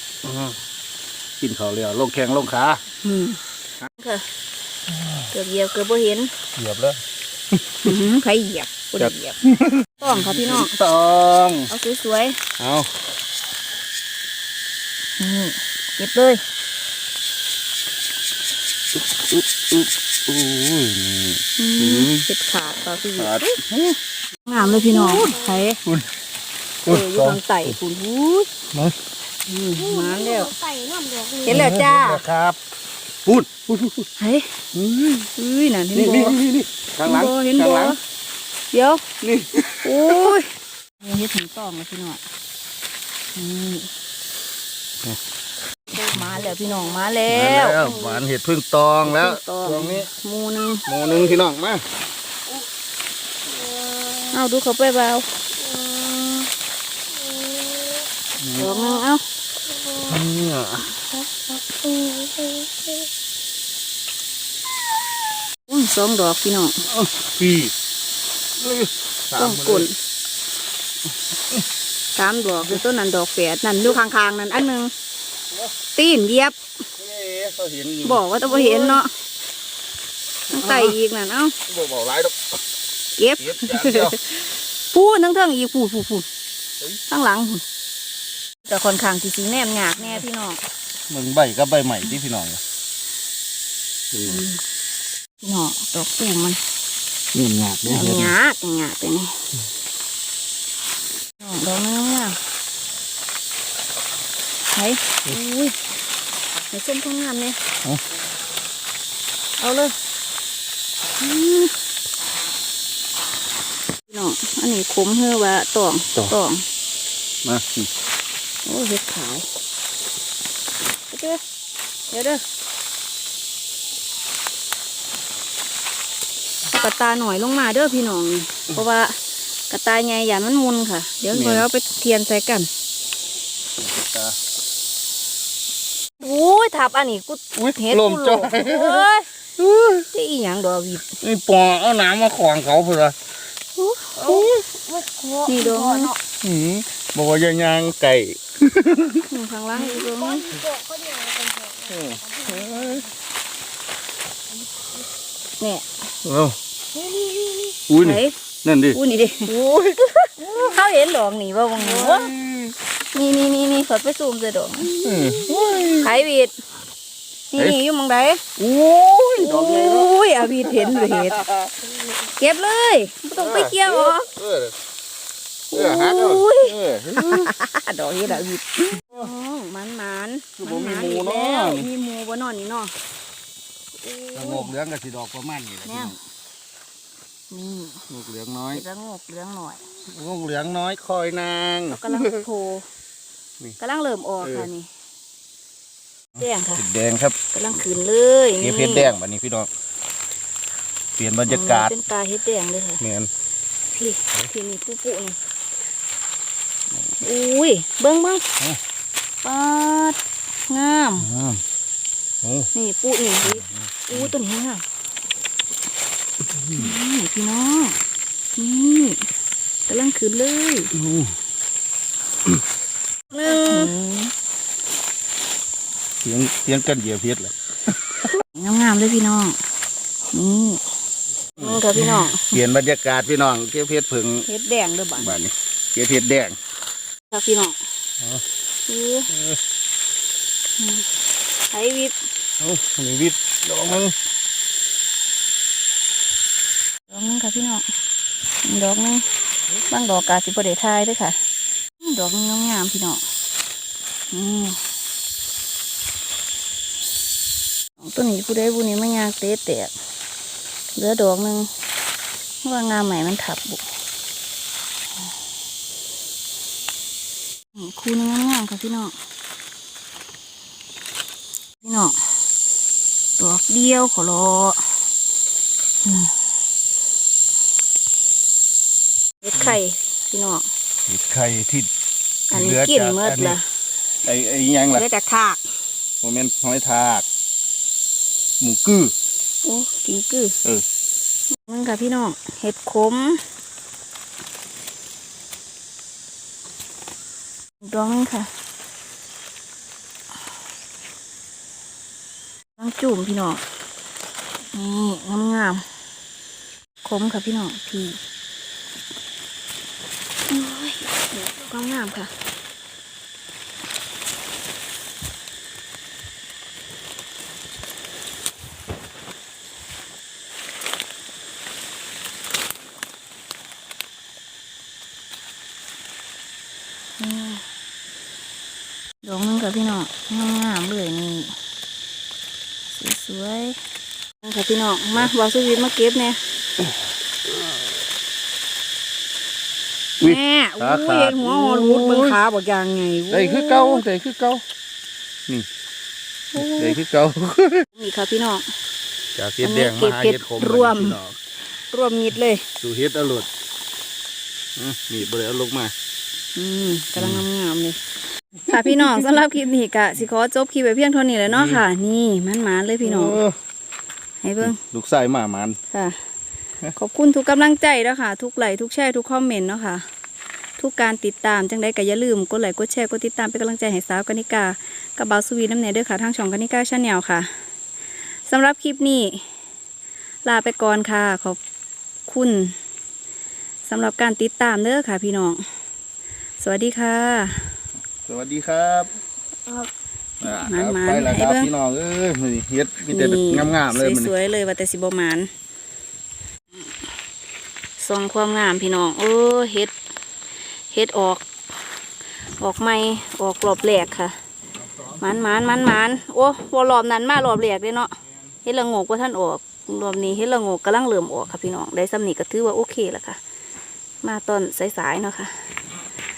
กินข้าวแล้วลงแข้งลงขาอืมค่ะเกือบเหยียบเกือบบ่เห็นเหยียบแล้วอื้อหือใครเหยียบบ่ได้เหยียบต้องค่ะพี่น้องต้องเอาสวยเอาๆนี่เก็บเลยอุ๊บอุ๊บอุ้ยนี่อือืมมเก็บขาดต่อพี่ขาดงามเลยพี่น้องไข่คุณเอออยู่ทางไต่คุณหูยมา อืมมาแล้วใส่น้ำดอกเห็นแล้วจ้าครับพูดพูดพูดพูดเฮ้ยอุ้ยอุ้ยนั่นเห็นนี่บ่นี่นี่นี่ข้างหลังเห็นข้าบ่งหลังเดี๋ยวนี่โอ้ยนี่เฮ็ดถึงต้องเลยพี่น้องนี่มาแล้วพี่น้องมาแล้มาวแล้วหวานเห็ดพึ่งตองแล้วตองตรงนี้หมูหนึง หมูหนึ่งพี่น้องมาเอาดูเขาไปเบาดอกหนึงเอา เนี่ยอุ้ยสองดอกพี่น้องเอาพี่สาต้อมงคนกลเลยสามดอกคือต้นนั้นดอกแฝดนั่นอยู่ข้างๆนั่นอันหนึงตีนเหยียบเอ๊ะเขาเห็นอยู่บอกว่าต้องเห็นเนาะต้องไต่อีกนั่นเอ้าบอกบอกหลายดอกเก็บเก็บจานเดียวพูดทั้งเทิงอีกพูดพูดพูดข้างหลังพูด แต่ค่อนข้างสีสีแนมหยากแน่พี่น้องมึงใบกับใบใหม่ที่พี่น้องเนี่ยพี่น้องดอกปูมันนี่หยาบเนี่ยหยากหยากเลยนี่น้องดอกนึงอะไหนอุ้ยในส้มข้างงามเนี่ยเอาเลยอืมพี่น้องอันนี้ขมเฮือว่าตองตองมานี่ โอ้เห็ดขาวเดี๋ยวเดี๋ยวเดี๋ยวกระตาหน่อยลงมาเด้อพี่น้องนี่เพราะว่ากระตาใหญ่อย่ามันมุนค่ะ เดี๋ยวเราเอาไปเทียนใส่กันตาอุ้ยทับอันนี้กูอุ้ยเฮ็ดลมกูโหลจ้อยเอ้ยจะอีหยังดอกวิดนี่ปอเอาน้ำมาขวางเขาเพื่อมันโคนี่ดอกมันหืม บอกว่าอย่ายางไก่อยู่ข้างล่างอีกดอกก้อนึนงโกะก็เนี่ยเป็นโกะเออเนี่ยเอ้านี่นี่นี่นี่อุ้ยไหนนี่นั่นดิอู้นี่ดิโอ้ยเขาเห็นดอกนี่บ่บางนี่นี่นี่นี่ขอไปซูมใส่ดอกเออไขวีดนี่นี่อยู่หมองใดโอ้ยดอกใหญ่เนาะอุ้ยอาวีดเห็นเลยเห็ดเก็บเลยไม่ต้องไปเกี่ยวหรอก เออเออฮักเอาอุ้ยเออดอกเห็ดอาวีดมันมันคือบ่มีนหมู่เนาะอีกแล้วมีหมูบ่นอนนี่เนาะละงกเหลืองกับสีดอกประมาณนี้แหละแนวนี่งกเหลืองน้อยเห็ดละโงกเหลืองหน่อยงกเหลืองน้อยคอยนางกำลังโผล่นี่กำลังเริ่มออกเออค่ะนี่แดงค่ะเห็ดแดงครับกำลังขึ้นเลยเก็บเห็ดแดงแบบนี้พี่น้องเปลี่ยนบรรยากาศเป็นตาเห็ดแดงเลยค่ะเหมือนพี่พี่นี่ปุ๊ปุ๊นี่ อุ้ยเบิ้งเบิ้งปาดงามอ่าโอ้นี่ปุ๊นี่พี่อู้ตัวนี้งามนี่พี่น้องนี่กำลังขึ้นเลยโอ้หนึ่งเสียงเสียงกันเหยียบเห็ดเลยงามๆเลยพี่น้องนี่นี่ค่ะพี่น้องเปลี่ยนบรรยากาศพี่น้องเก็บเห็ดผึ่งเห็ดแดงเด้อบ้านบ้านนี้เก็บเห็ดแดง ค่ะพี่น้องอ๋อคือไอวิทย์โอ้นี่วิทย์ดอกมึงดอกหนึงค่ะพี่น้องดอกหนึงบางดอกกาสิบประเดทายเด้วยค่ะ ดอกงามๆพี่น้องนี่ต้นนี้ผู้ใดผู้นี้ไม่ยากเตะแตกเหลือดอกหนึ่งว่างามใหม่มันถับบุนี่คู่นึงงามๆ ค่ะพี่น้อง พี่น้องดอกเดียวขอรออืมเห็ดไข่พี่น้องเห็ดไข่ที่อันนี้เหลือกินจากเมื่ออันนี้ละไอ้ไอ้หยังล่ะเหลือจากถากโมเมนต์หอยทาก หมูกื้อโอ้กินกือเออมึงค่ะพี่น้องเห็ดขมดองนึงค่ะต้อง จุ่มพี่น้องนี่งามงามๆขมค่ะพี่น้องพี่โอ้ยเดี๋ยวความงามค่ะดอกนึงค่ะพี่น้องงามๆเลยนี่ วยๆนี่ค่ะพี่น้องมาบอสวิตมาเก็บเนี่ยแม่อู้ยหัวหอรูดเบิ่งขาบอกยังไงได้คือเก่าได้คือเก่านี่ได้คือเก่านี่ค่ะพี่น้องจากเห็ดแดงมาหาอันนี้เก็บเห็ดขมรวมพี่น้องรวมมิดเลยสู่เห็ดอรุณอืมนี่บ่ได้เอาลงมา อืมกำลังงามๆเลย ค่ะพี่น้องสำหรับคลิปนี้กะสิขอจบคลิปไปเพียงเท่านี้เลยเนาะค่ะ นี่มันหมานๆเลยพี่น้องเออให้เบิ่งลูกชายหมามันค่ะ ขอบคุณทุกกำลังใจแล้วค่ะ ทุกไลค์ทุกแชร์ทุกคอมเมนต์เนาะค่ะ ทุกการติดตามจังใดก็อย่าลืมกดไลค์กดแชร์กดติดตามเป็นกำลังใจให้สาวกนิกากับบาวสวีน้ำเนยด้วยค่ะทางช่องกนิกาชาแนลค่ะสำหรับคลิปนี้ ลาไปก่อนค่ะ ขอบคุณสำหรับการติดตามเด้อค่ะ พี่น้อง สวัสดีค่ะ สวัสดีครับครับอ่าหมานๆไปแล้วครับให้เบิ่งพี่น้องเอ้ยมื้อนี้เฮ็ดมีแต่งามๆเลยมันสวยๆเลยว่าแต่สิบหมานส่องความงามพี่น้องเออเฮ็ดเฮ็ดออก ออกไม่ออกรอบแหลกค่ะหมันหมันหมันหมันโอ้วรอบนั้นมารอบแหลกเลยเนาะเฮ็ดละโงกว่าท่านออกรอบนี้เฮ็ดละโงกกำลังเริ่มออกค่ะพี่น้องได้สำนีก็ถือว่าโอเคแล้วค่ะ มาตอนสายๆเนาะค่ะ